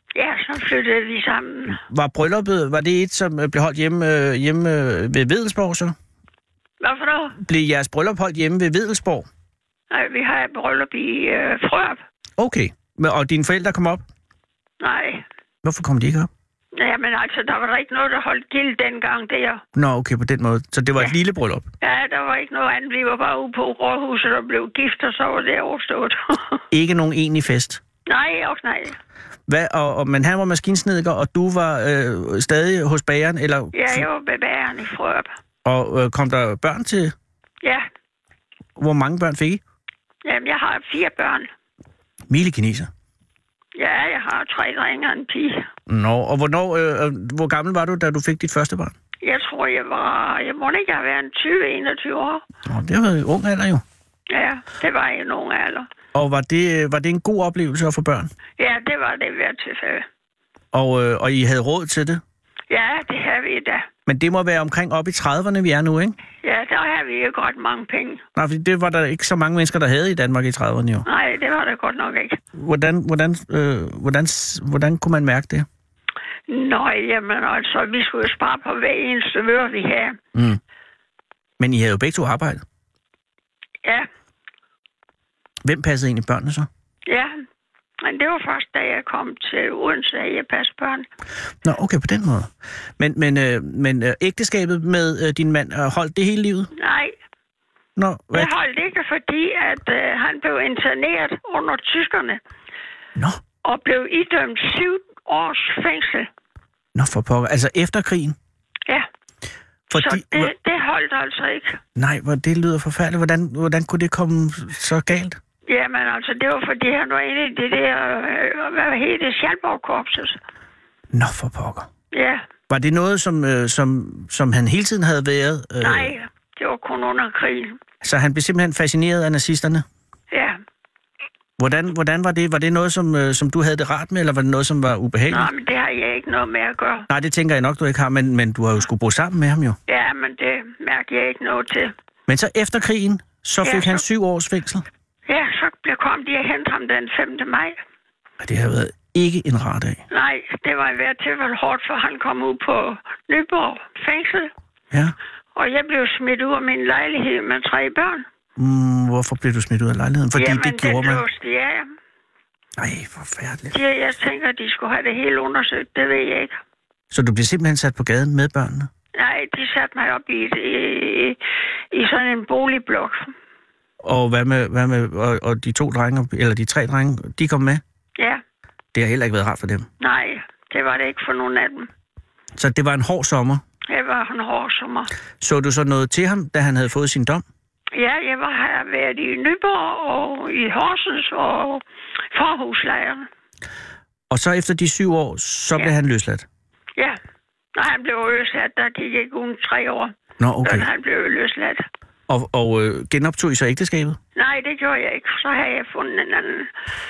Ja, så flyttede vi sammen. Var brylluppet, var det et, som øh, blev holdt hjemme, øh, hjemme øh, ved Vedelsborg så? Hvad for noget? Blev jeres bryllup holdt hjemme ved Vedelsborg? Nej, vi har et bryllup i øh, Frørup. Okay. Men- Og dine forældre kom op? Nej, Hvorfor kom de ikke op? ja, men altså, der var der ikke noget, der holdt gild dengang der. Nå, okay, på den måde. Så det var ja. Ja. et lille bryllup? Ja, der var ikke noget andet. Vi var bare ude på rådhuset og blev gift, og så var det overstået. Ikke nogen egentlig fest? nej, og nej. Hvad, og, og, men han var maskinsnedker, og du var øh, stadig hos bageren, eller, Ja, jeg var med bæren i Frøb. og øh, kom der børn til? Ja, Hvor mange børn fik I? Jamen, jeg har fire børn. Mille kineser. Ja, jeg har tre drenge og en pige. Nå, og hvornår, øh, øh, hvor gammel var du, da du fik dit første barn? Jeg tror, jeg var... Jeg må ikke have været en 20-21 år. Nå, det var jo ung alder jo. Ja, det var jeg nogen alder. Og var det, øh, var det en god oplevelse at få børn? Ja, det var det i hvert tilfælde. Og, øh, og I havde råd til det? Ja, det har vi da. Men det må være omkring op i 30'erne, vi er nu, ikke? Ja, der har vi jo godt mange penge. Nej, for det var der ikke så mange mennesker, der havde i Danmark i 30'erne jo. Nej, det var det godt nok ikke. Hvordan, hvordan, øh, hvordan, s- hvordan kunne man mærke det? Nå, jamen altså, vi skulle jo spare på hver eneste øre, vi havde. Mm. Men I havde jo begge to arbejde. Ja, Hvem passede egentlig børnene så? Ja, men det var først, da jeg kom til Odense, at jeg passede børn. Nå, okay, på den måde. Men, men, øh, men øh, ægteskabet med øh, din mand, øh, holdt det hele livet? Nej, Nå, hvad? det holdt ikke, fordi at øh, han blev interneret under tyskerne Nå, og blev idømt syv års fængsel. nå for pokker. Altså efter krigen? Ja, Fordi... Fordi, så det, det holdt altså ikke. Nej, hvor det lyder forfærdeligt. Hvordan, hvordan kunne det komme så galt? Jamen altså, det var fordi, han var inde i det der, øh, hvad hedder det, Sjælborg-korpset. Nå for pokker. Ja, Var det noget, som, øh, som, som han hele tiden havde været? Øh, nej, det var kun under krigen. Så han blev simpelthen fascineret af nazisterne? Ja, Hvordan, hvordan var det? Var det noget, som, øh, som du havde det rart med, eller var det noget, som var ubehageligt? Nå, men det har jeg ikke noget med at gøre. Nej, det tænker jeg nok, du ikke har, men, men du har jo skulle bo sammen med ham jo. Ja, men det mærker jeg ikke noget til. Men så efter krigen, så Ja, fik ja, han så- syv års fængsel. Ja, så blev kom de og hentede ham den 5. maj. Og det har været ikke en rar dag. Nej, det var i hvert tilfælde hårdt, for han kom ud på Nyborg fængsel. Ja. Og jeg blev smidt ud af min lejlighed med tre børn. Mm, hvorfor blev du smidt ud af lejligheden? Fordi Jamen, det gjorde det man. låste, ja. Nej, forfærdeligt. De, jeg tænker, at de skulle have det hele undersøgt, det ved jeg ikke. Så du blev simpelthen sat på gaden med børnene? Nej, de satte mig op i, et, i, i sådan en boligblok. Og hvad med, hvad med og, og de to drenge, eller de tre drenge, de kom med? Ja, Det har heller ikke været rart for dem. nej, det var det ikke for nogen af dem. Så det var en hård sommer. Jeg var en hård sommer. Så du så noget til ham, da han havde fået sin dom? Ja, jeg var, har været i Nyborg og i Horsens og forhuslejren. Og så efter de syv år, så ja. blev han løsladt? Ja, når han blev løsladt, der gik ikke uden tre år, Nå, okay. okay. han blev løsladt. Og, og øh, genoptog I så ægteskabet? Nej, det gjorde jeg ikke, så havde jeg fundet en anden.